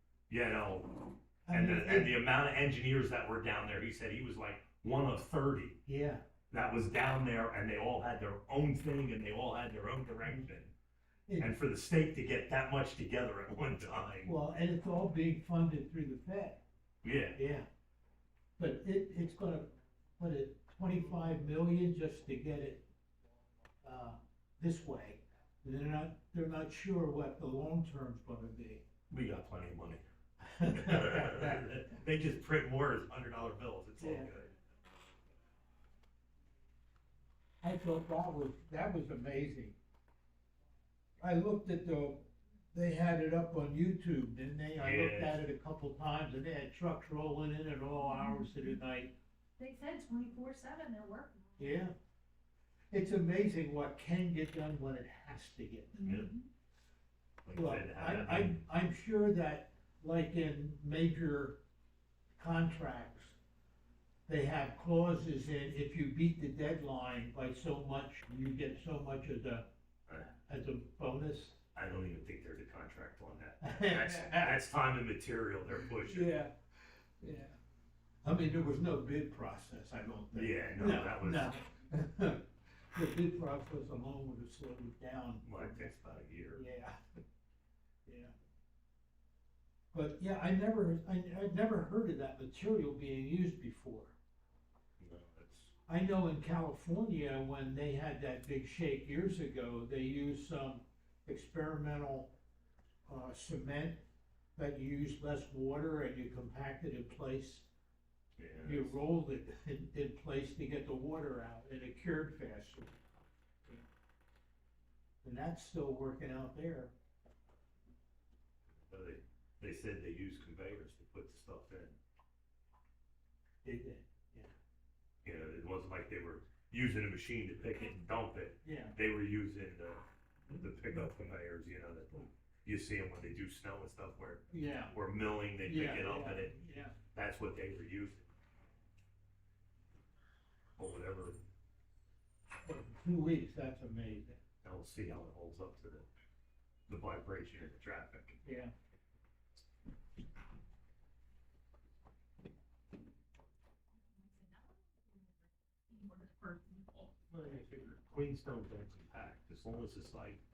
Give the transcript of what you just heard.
you know, I and mean, the, and the amount of engineers that were down there, he said he was like one of thirty Yeah, that was down there, and they all had their own thing and they all had their own direction. It- And for the state to get that much together at one time, well, and it's all being funded through the Fed. yeah, Yeah. But it, it's gonna, what, it, twenty-five million just to get it, uh, this way? They're not, they're not sure what the long term's gonna be. we got plenty of money. they just print more as hundred dollar bills. It's all Yeah. good. I thought that was, that was amazing. I looked at the, they had it up on YouTube, didn't they? I looked at Yes. it a couple times, and they had trucks rolling in at all hours of the night. They said twenty-four seven, they're working. Yeah. It's amazing what can get done when it has to get Yeah. Mm-hmm. Like Well, said, I, had- I'm, I'm sure that, like in major contracts, they have clauses in, if you beat the deadline by so much, you get so much as a, as a bonus. I don't even think there's a contract on that. That's, that's time and material they're pushing. Yeah, yeah. I mean, there was no bid process, I don't think. Yeah, no, that was- no. The bid process alone would have slowed it down. Well, it takes about a year. Yeah, yeah. But yeah, I never, I, I never heard of that material being used before. You know, it's- I know in California, when they had that big shake years ago, they used some experimental, uh, cement that used less water and you compact it in place. yeah, You it's- rolled it in, in place to get the water out and it cured faster. And that's still working out there. but uh, They, they said they use conveyors to put the stuff in. It- it- You know, it wasn't like they were using a machine to pick it and dump it. Yeah. They were using the, the pickup conveyors, you know, that you see them when they do snow and stuff where, Yeah. where milling, they yeah, pick it up yeah, and it, Yeah, that's what they were using. Or whatever, two weeks, that's amazing, and we'll see how it holds up to the, the vibration of the traffic. yeah. Well, I figure Queenstone's actually packed, as long as it's like,